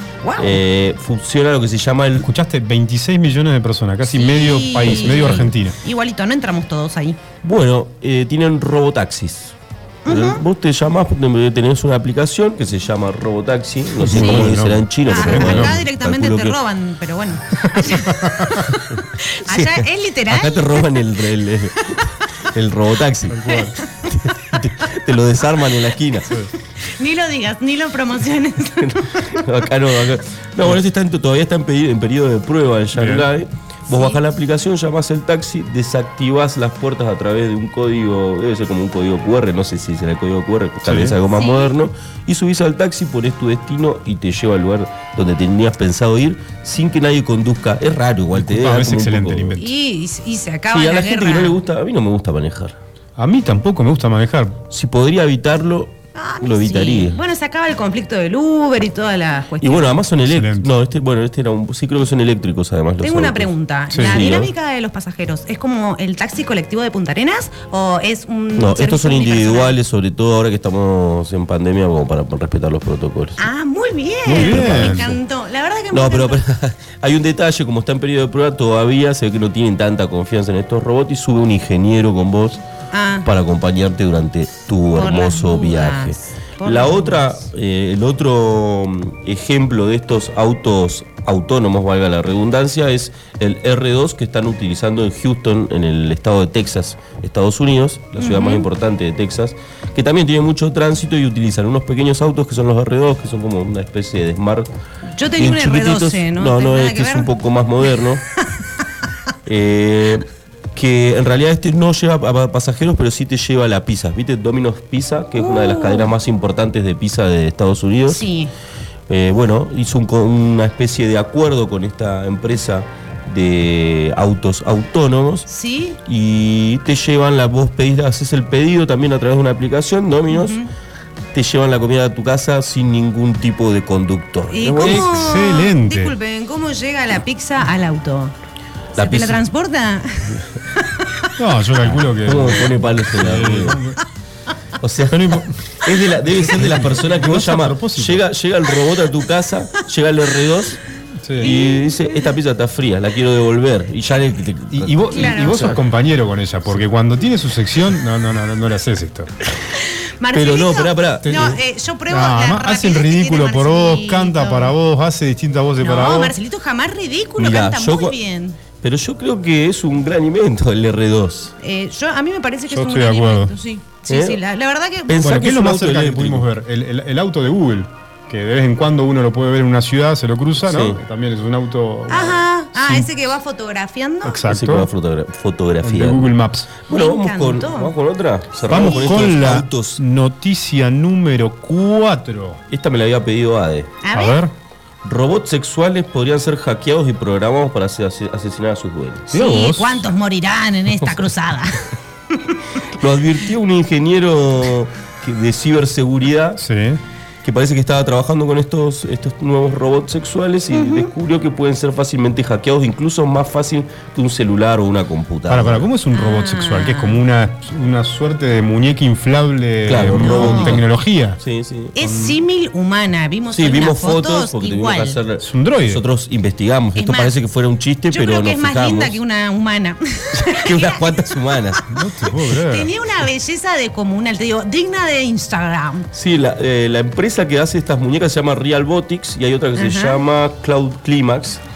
Wow. Eh, funciona lo que se llama el Escuchaste, 26 millones de personas, casi Sí. medio país, medio Argentina. Igualito, no entramos todos ahí. Bueno, eh, tienen robotaxis. Vos te llamás, tenés una aplicación que se llama Robotaxi. No sé Sí. cómo Bueno. será en chino. Ah, pero bueno, acá directamente calculo te que- roban, pero bueno. Allá es literal. Acá te roban el, el, el robotaxi. te, te lo desarman en la esquina. Ni lo digas, ni lo promociones. Acá no, acá- No, bueno, este está en- todavía está en, peri- en periodo de prueba en Shanghái. Vos bajás la aplicación, llamás el taxi, desactivás las puertas a través de un código, debe ser como un código QR, no sé si será el código QR, tal vez algo más Sí. moderno, y subís al taxi, ponés tu destino y te lleva al lugar donde tenías pensado ir sin que nadie conduzca. Es raro, igual te Disculpame, deja es como un excelente poco- el invento. y, y se acaba Sí, a la, la gente guerra. que no le gusta, a mí no me gusta manejar. A mí tampoco me gusta manejar. Si podría evitarlo, A mí Lo evitaría. Ah, Bueno, se acaba el conflicto del Uber y todas las Y cuestiones. bueno, además son eléctricos. Excelente. No, este, bueno, este era un. Sí, creo que son eléctricos además. los Tengo una autos. pregunta. Sí. ¿La Sí, ¿no? dinámica de los pasajeros es como el taxi colectivo de Punta Arenas o es un. No, servicio estos son unipersonal? individuales, sobre todo ahora que estamos en pandemia, como para respetar los protocolos. Ah, muy bien. Muy bien. Me encantó. La verdad que me No, pero, encantó. pero hay un detalle, como está en periodo de prueba, todavía se ve que no tienen tanta confianza en estos robots y sube un ingeniero con vos Ah. para acompañarte durante tu Por las hermoso dudas, viaje. por La las otra, dudas. eh, el otro mm, ejemplo de estos autos autónomos, valga la redundancia, es el R2 que están utilizando en Houston, en el estado de Texas, Estados Unidos, la ciudad más importante de Texas, que también tiene mucho tránsito y utilizan unos pequeños autos que son los R2, que son como una especie de smart. Yo tenía bien un R12, chiquititos. ¿no? No, ¿Tenés nada este que es un ver? poco más moderno. Eh, que en realidad este no lleva a pa- pasajeros, pero sí te lleva a la pizza. ¿Viste? Domino's Pizza, que es una de las Uh. cadenas más importantes de pizza de Estados Unidos. Sí. Eh, bueno, hizo un co- una especie de acuerdo con esta empresa de autos autónomos Sí. y te llevan la vos pedís, haces el pedido también a través de una aplicación, Dominos, te llevan la comida a tu casa sin ningún tipo de conductor. ¿Y Es cómo, buenísimo. Excelente. Disculpen, ¿cómo llega la pizza al auto? La ¿Se te la pizza. transporta? No, yo calculo que. ¿Cómo me pone palos en la rueda? O sea, es de la- debe ser de las personas que vos a llamas. propósito. Llega, llega el robot a tu casa, llega el R2 Sí. y dice, esta pizza está fría, la quiero devolver. Y ya le- te- Y, y vos, y- Claro. y vos sos compañero con ella, porque cuando tiene su sección, no, no, no, no, no le haces esto. Pero no, Marcelito. pará, pará. No, eh, yo pruebo. Nada la más, hace el rapidez que tiene Ah, ridículo por vos, Marcelito. canta para vos, hace distintas voces para No, vos. Marcelito jamás ridículo, Mirá, canta yo muy cua- bien. Pero yo creo que es un gran invento el R2. Eh, yo, a mí me parece que Yo es un estoy gran de acuerdo. invento, Sí, sí, ¿Eh? sí, la, la verdad que. Bueno, Pensá que ¿qué es es lo un más auto cerca que eléctrico. pudimos ver? El, el- el auto de Google, que de vez en cuando uno lo puede ver en una ciudad, se lo cruza, ¿no? Sí. También es un auto. Ajá, ah, ese que va fotografiando. Así con la Exacto. fotogra- De fotografía. Google Maps. Bueno, Me vamos con, encantó. vamos con otra. Cerramos Vamos con estos la autos. noticia número 4. Esta me la había pedido Ade. A ver. Robots sexuales podrían ser hackeados y programados para ase- ase- asesinar a sus dueños. Mirá Sí, vos. ¿cuántos morirán en esta cruzada? Lo advirtió un ingeniero que- de ciberseguridad Sí. que parece que estaba trabajando con estos, estos nuevos robots sexuales y descubrió que pueden ser fácilmente hackeados, incluso más fácil que un celular o una computadora. Para, para, ¿cómo es un Ah. robot sexual? Que es como una, una suerte de muñeca inflable Claro, con robótica. tecnología. Sí, sí. es símil humana. Vimos, Sí, hoy vimos unas fotos, porque igual. tuvimos que hacer. Es un droide. Nosotros investigamos. Es Esto más, parece que fuera un chiste, Yo pero creo que nos es más fijamos linda que una humana. que unas cuantas humanas. No te puedo creer. Tenía una belleza de comunal, te digo, digna de Instagram. Sí, la, eh, la empresa que hace estas muñecas se llama Realbotics y hay otra que se Ajá. llama Cloud Climax.